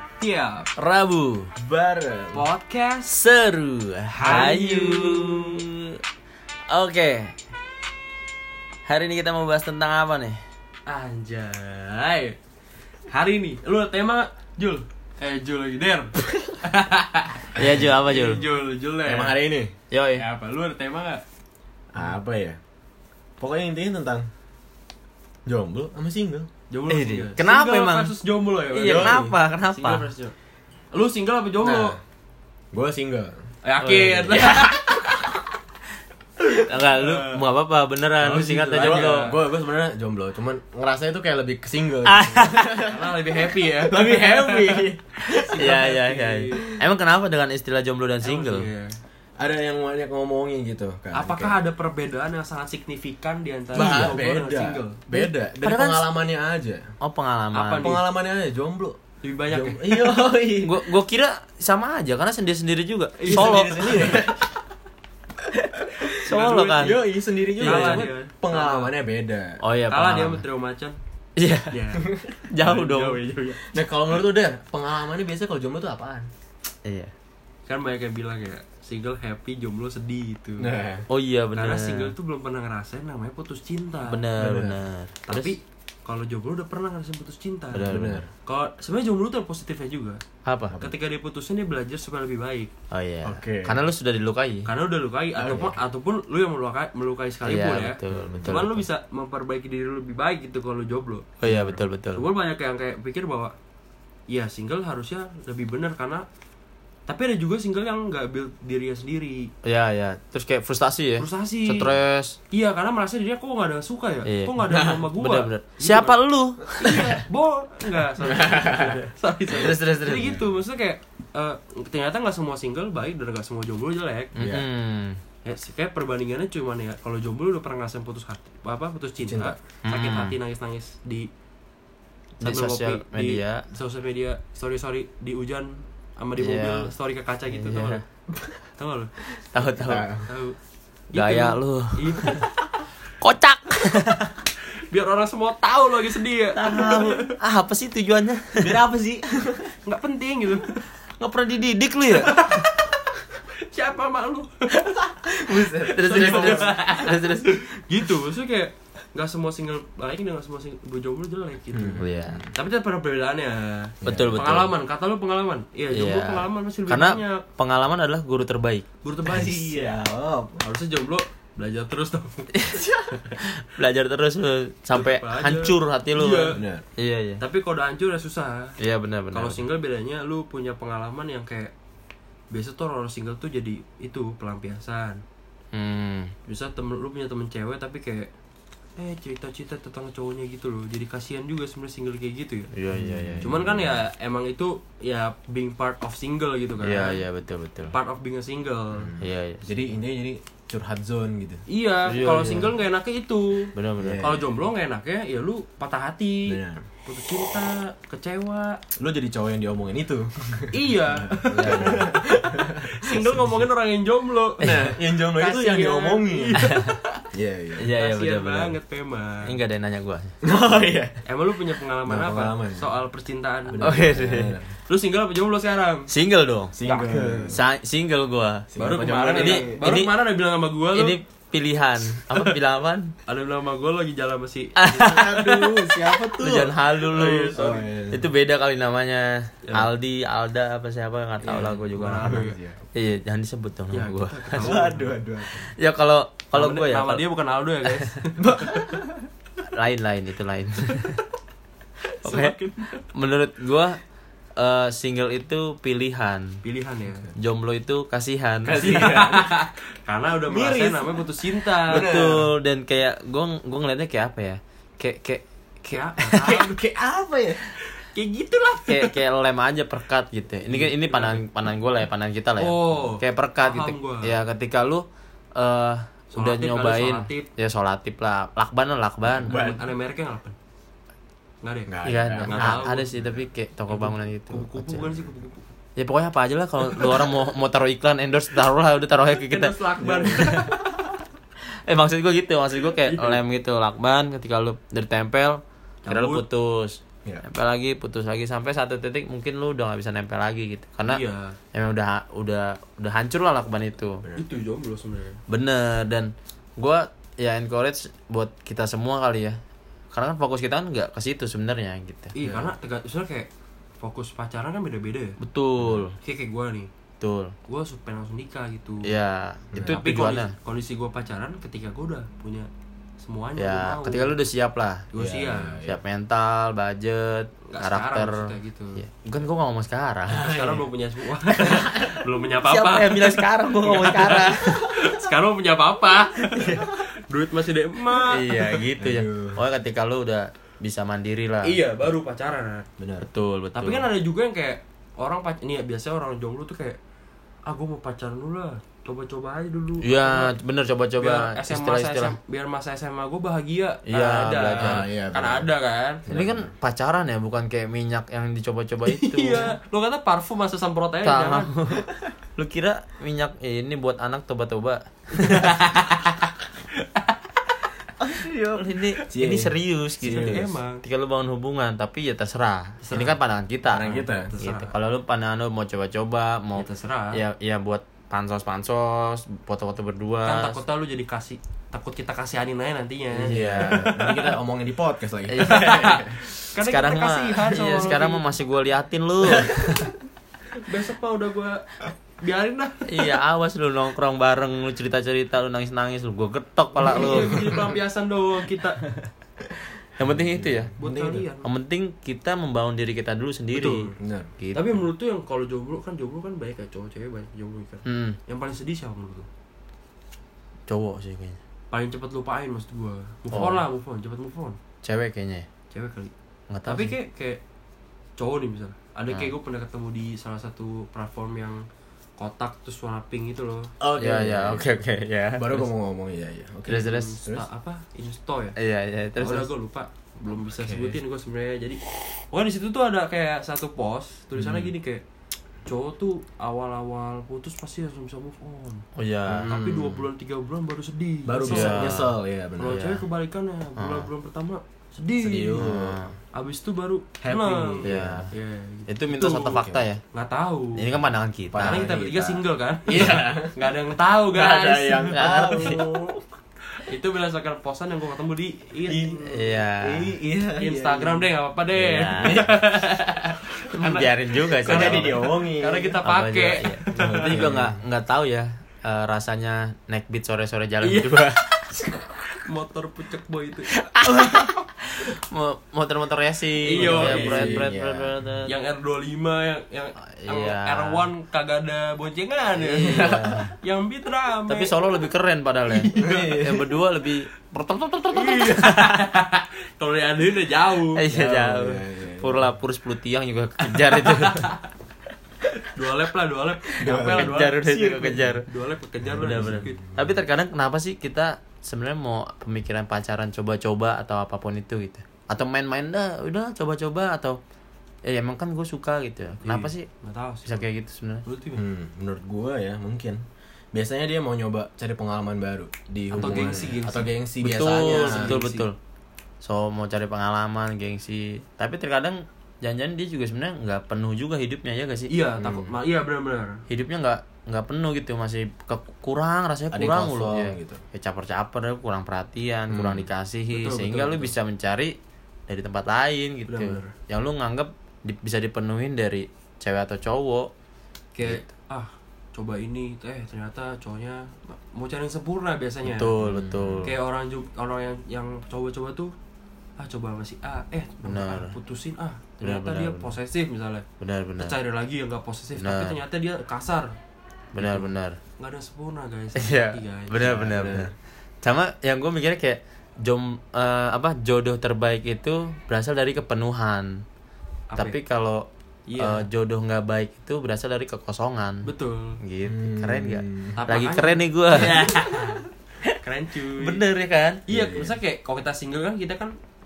tiap Rabu bareng. podcast seru hayu. Oke. Hari ini kita mau bahas tentang apa nih? Anjay Hari ini, lu tema Jul Eh Jul lagi, Der Ya Jul apa Jul? Jul, Jul ya Emang hari ini? Yoi. Ya apa, lu ada tema gak? Apa ya? Pokoknya intinya tentang jomblo sama single. Jomblo Eh, apa Di, single? kenapa Single emang? versus jomblo ya? Iya Jul? kenapa? Kenapa? Single versus jomblo. Lu single apa jomblo? Eh, Nah. Gue single. Yakin Oh, Enggak lu mau apa apa beneran Eh. Oh, lu singkat single. aja Jomblo. dulu. Gue gue Nah, sebenarnya jomblo, cuman ngerasa itu kayak lebih ke single. Karena lebih happy ya lebih happy. Iya iya iya. Emang kenapa dengan istilah jomblo dan single? Iya. Ada yang banyak ngomongin gitu kan. Apakah ada perbedaan yang sangat signifikan di antara Iya, Bah, jomblo dan beda. single? Beda. Dari Padahal kan- pengalamannya aja. Oh Apa pengalaman. nih? Pengalamannya aja jomblo. Lebih banyak ya? Jom- Iya. Gua gua kira sama aja karena sendiri-sendiri juga. Iya, Solo. sendiri-sendiri. Solo kan. Yo, sendiri juga. Iya, cuman iya. Pengalamannya beda. Oh iya. Kalah dia sama pengalaman. Trio Macan. Iya. Iya. Jauh dong. Jauh, jauh, jauh. Nah, kalau menurut udah pengalamannya biasanya kalau jomblo tuh apaan? Iya. Kan banyak yang bilang ya, single happy, jomblo sedih gitu. Nah, Oh iya benar. Karena single tuh belum pernah ngerasain namanya putus cinta. Benar Benar. benar. Tapi kalau jomblo udah pernah ngerasain putus cinta. Benar, benar. Kalau sebenarnya jomblo tuh ada positifnya juga. apa? Ketika dia putusin dia belajar supaya lebih baik. Oh iya. Oke. Karena lu sudah dilukai. Karena udah lukai ataupun ataupun lu yang melukai melukai sekalipun Oh, ya. Iya, betul, betul, Cuman lu betul. bisa memperbaiki diri lu lebih baik gitu kalau lu jomblo. Oh iya betul betul. Gue banyak yang kayak pikir bahwa ya single harusnya lebih benar karena tapi ada juga single yang nggak build dirinya sendiri. Iya iya. Terus kayak frustasi ya. Frustasi. Stres. Iya, karena merasa dirinya kok nggak ada yang suka ya? Iya. Kok nggak ada yang sama gua? Gitu kan. Benar benar. Siapa lu? Iya, bo, enggak, sorry. sorry, sorry. Terus, terus, terus. Jadi gitu, maksudnya kayak eh, ternyata nggak semua single baik dan nggak semua jomblo jelek. Hmm. Mm-mm. Ya, sih, kayak perbandingannya cuman ya kalau jomblo udah pernah ngerasain putus hati, apa putus cinta, Cinta. sakit Hmm. hati nangis-nangis di Di sambil sosial ngopi, di media. sosial media, sorry sorry di hujan sama di Iya. mobil, story ke kaca gitu Iya. tuh. Tahu lu? Tahu tahu. Nah, Tahu. Gaya Gitu. lu. Iya. Kocak. Biar orang semua tahu lu lagi sedih ya. Tahu. Ah, apa sih tujuannya? Biar apa sih? Nggak penting gitu. Nggak pernah dididik lu ya? Siapa malu? terus terus terus. Terus terus. gitu maksudnya kayak nggak semua single baik dan nggak semua single jomblo jelek gitu Oh, Iya. tapi tetap ada perbedaannya Betul betul. pengalaman kata lu pengalaman iya jomblo Iya. pengalaman masih lebih Karena banyak pengalaman adalah guru terbaik. guru terbaik Siap. harusnya jomblo belajar terus dong Belajar terus lu sampai Belajar. hancur hati lu. Iya. kan? Benar. Iya iya. tapi kalau udah hancur ya susah Iya benar benar. kalau single bedanya lu punya pengalaman yang kayak biasa tuh orang single tuh jadi itu pelampiasan Hmm. bisa temen lu punya temen cewek tapi kayak eh cerita-cerita tentang cowoknya gitu loh jadi kasihan juga sebenarnya single kayak gitu ya Iya iya iya. Cuman kan ya emang itu ya being part of single gitu kan. Iya iya betul betul. Part of being a single. Iya iya. Jadi intinya jadi curhat zone gitu. Iya, Iya, kalau iya. single nggak enaknya itu. Benar benar. Iya. Kalau jomblo nggak enaknya ya lu patah hati, Benar. putus cinta, kecewa. Lo jadi cowok yang diomongin itu. iya. single ngomongin orang yang jomblo. Nah, yang jomblo itu Kasian. yang diomongin. Iya Iya iya. iya benar kasihan benar. banget memang. Ini enggak ada yang nanya gua. Oh iya. Emang lu punya pengalaman apa Nah, pengalaman. soal percintaan? Oke. Benar. Lu single apa jomblo sekarang? Single dong. Single. Sa- single gua. Baru apa kemarin jomblo? ini, Ini- baru ini- kemarin ada bilang sama gua lu. Ini pilihan. Apa pilihan apaan? Ada bilang sama gua lu lagi jalan sama si Ah, Aduh, siapa tuh? Lu jangan halu lu. Oh, iya, sorry. Oh, iya. Itu beda kali namanya. Aldi, Alda apa siapa nggak tahu lah gua juga. Iya, jangan disebut dong Ya, nama gua. Waduh, aduh. Ya kalau Nama kalau gua dia- ya nama kalau- dia bukan Aldo ya guys lain-lain itu lain. Oke. Semakin- Menurut gua eh, single itu pilihan. pilihan ya Jomblo itu kasihan. karena udah merasa namanya putus cinta Betul dan kayak gue gue ngeliatnya kayak apa ya? Kayak kayak kayak Kayak apa ya? kayak gitulah kayak kayak lem aja perkat gitu. Ini ini pandangan pandangan gue lah ya, pandangan kita lah ya. Iya. Oh, kayak perkat paham gitu. gua. Ya ketika lu eh udah Solatif kali, nyobain solatif. ya solatif lah, lakban lah lakban. ada mereknya nggak apa nggak ada ya? Nggak. Iya, Nggak nah, tahu. ada sih tapi kayak toko bangunan gitu. kupu-kupu Kocak. bukan sih kupu-kupu ya pokoknya apa aja lah kalau lu orang mau mau taruh iklan endorse taruh lah udah taruhnya ke kita Kita selakban. eh maksud gue gitu maksud gue kayak Iya. lem gitu lakban ketika lu dari tempel kira lu Cabut. putus Iya. nempel lagi putus lagi sampai satu titik mungkin lu udah nggak bisa nempel lagi gitu karena Iya. emang udah udah udah hancur lah lakban itu Itu jomblo sebenarnya. Bener dan gua ya encourage buat kita semua kali ya. Karena kan fokus kita kan nggak ke situ sebenarnya gitu. Iya, karena tegak misalnya kayak fokus pacaran kan beda-beda ya. Betul, Kayak kayak gue nih, betul. gue pengen langsung nikah gitu. Ya, itu Tapi kondisi, tujuannya. kondisi gue pacaran ketika gue udah punya semuanya Ya, gua mau. ketika lu udah siap lah. gue Iya, siap. Siap mental, budget, Nggak karakter. sekarang maksudnya gitu. Iya. Kan gua nggak ngomong sekarang. Sekarang belum punya semua. belum punya Siapa apa-apa. yang bilang sekarang gua ngomong sekarang? Sekarang belum punya apa-apa. Duit masih ada emak. iya, gitu ya. Aduh. Oh, ketika lu udah bisa mandiri lah. Iya, baru pacaran. benar Betul, betul. Tapi kan ada juga yang kayak orang pac nih biasanya orang jomblo tuh kayak ah gue mau pacaran dulu lah, coba-coba aja dulu. Iya, bener coba-coba biar SMA, masa istilah-istilah. SMA biar masa SMA gue bahagia Iya, Karena belajar. ada Iya, karena benar. ada kan Ini kan pacaran ya, bukan kayak minyak yang dicoba-coba itu. iya lo kata parfum masa semprot aja Eh, Tahu. jangan Lu kira minyak ini buat anak toba-toba? ini Cie. ini serius gitu. Serius. Emang. Ketika lu bangun hubungan, tapi ya terserah. Ini kan pandangan kita. Pandangan kita. Gitu. Kalau lu pandangan lu mau coba-coba, mau Ya, terserah. Ya ya buat pansos-pansos, foto-foto kan berdua. takutnya lu jadi kasih takut kita kasihanin aja nantinya iya nanti kita omongin di podcast lagi Iya. Karena sekarang kita mah kasihan sama iya, orang sekarang lain. mah masih gua liatin lu. besok mah udah gue biarin dah iya, awas lu nongkrong bareng, lu cerita-cerita, lu nangis-nangis, lu gua getok pala Iya, lu. jadi pelampiasan doang kita Yang penting itu ya. buat kalian Yang penting kita membangun diri kita dulu sendiri. Betul. benar Gitu. tapi menurut tuh yang kalau jomblo kan jomblo kan banyak ya cowok cewek banyak jomblo kan Hmm, yang paling sedih siapa menurut lu cowok sih kayaknya. paling cepat lupain maksud gue move Oh. on lah move on cepat move on Cewek kayaknya. ya. cewek kali Nggak tahu. tapi Nah. sih. kayak kayak cowok nih misalnya ada kayak gue pernah ketemu di salah satu platform yang kotak terus warna pink gitu loh oke ya ya, oke oke ya. iya, baru gue mau ngomong iya iya oke Terus terus. Insta apa Insta ya Iya iya terus. udah terus. gue lupa belum bisa Oke. sebutin gue sebenarnya jadi pokoknya di situ tuh ada kayak satu post tulisannya gini kayak cowok tuh awal-awal putus pasti langsung bisa move on Oh iya. Nah, tapi dua bulan tiga bulan baru sedih baru Nyesel. bisa Iya. nyesel ya benar kalau cewek kebalikannya bulan bulan pertama sedih Nah, Serius. abis itu baru Happy. seneng. Iya. Iya, gitu. Itu minta satu fakta ya. nggak tahu Ini kan pandangan kita. Karena kita Nah, bertiga kita. single kan? Iya. Gak ada yang tahu guys. ada yang Nggak tahu ngerti. Itu berdasarkan posan yang gue ketemu di in- Iya. iya di Instagram deh, gak apa-apa deh. Iya. Biarin juga sih. Kan jadi nggak apa-apa. diomongin. Karena kita Apa aja, pakai. iya. Kita juga nggak nggak tahu ya eh, rasanya naik beat sore-sore jalan berdua. motor pucuk boy itu. Mo- motor-motor racing Iya. Ya. Ya, bret, bret, Iya. bret, bret, bret. yang R25 yang yang, yang Iya. R1 kagak ada boncengan ya. yang beat rame. tapi solo lebih keren padahal ya yang berdua lebih pertem tem tem tem tem. kalau diandelin udah jauh. Ya, Eh, iya, jauh iya, iya. purla pur 10 tiang juga kejar itu Dua lap lah, dua lap. Nyampe lah dua kejar lap. udah itu kejar Dua lap kejar lah. benar di benar sirkuit. tapi terkadang kenapa sih kita sebenarnya mau pemikiran pacaran coba-coba atau apapun itu gitu atau main-main dah udah coba-coba atau ya emang kan gue suka gitu kenapa sih Nggak tahu sih. bisa kayak gitu sebenarnya Lu tuh Hmm, menurut gua ya mungkin biasanya dia mau nyoba cari pengalaman baru di Atau hubungan gengsi, gengsi. atau gengsi biasanya betul betul Gengsi. betul so mau cari pengalaman gengsi tapi terkadang jangan-jangan dia juga sebenarnya nggak penuh juga hidupnya ya gak sih Iya, takut. Ma- Iya, benar-benar. hidupnya nggak nggak penuh gitu masih ke- kurang rasanya Ada yang kurang kosong loh ya. gitu. ya caper-caper kurang perhatian kurang Betul, dikasihi sehingga betul, lu bisa mencari dari tempat lain gitu Benar, yang lu nganggap di- bisa dipenuhin dari cewek atau cowok kayak Iya. ah coba ini eh ternyata cowoknya mau cari yang sempurna biasanya betul betul Iya. kayak orang juga orang yang yang coba-coba tuh ah coba sama si A eh Benar. benar. putusin ah ternyata benar, dia benar. Nah. posesif misalnya benar-benar Terus cari lagi yang gak posesif tapi Benar. ternyata dia kasar benar-benar nggak ada yang sempurna guys Iya, Hati, guys. benar benar benar. Sama yang gue mikirnya kayak jom eh, apa jodoh terbaik itu berasal dari kepenuhan. Apa ya? Iya. Tapi kalau eh, jodoh nggak baik itu berasal dari kekosongan. betul Gitu. Hmm. Keren gak? Apa Lagi aja? keren nih gue. keren cuy bener ya kan? iya misalnya kayak kalau kita single kan kita kan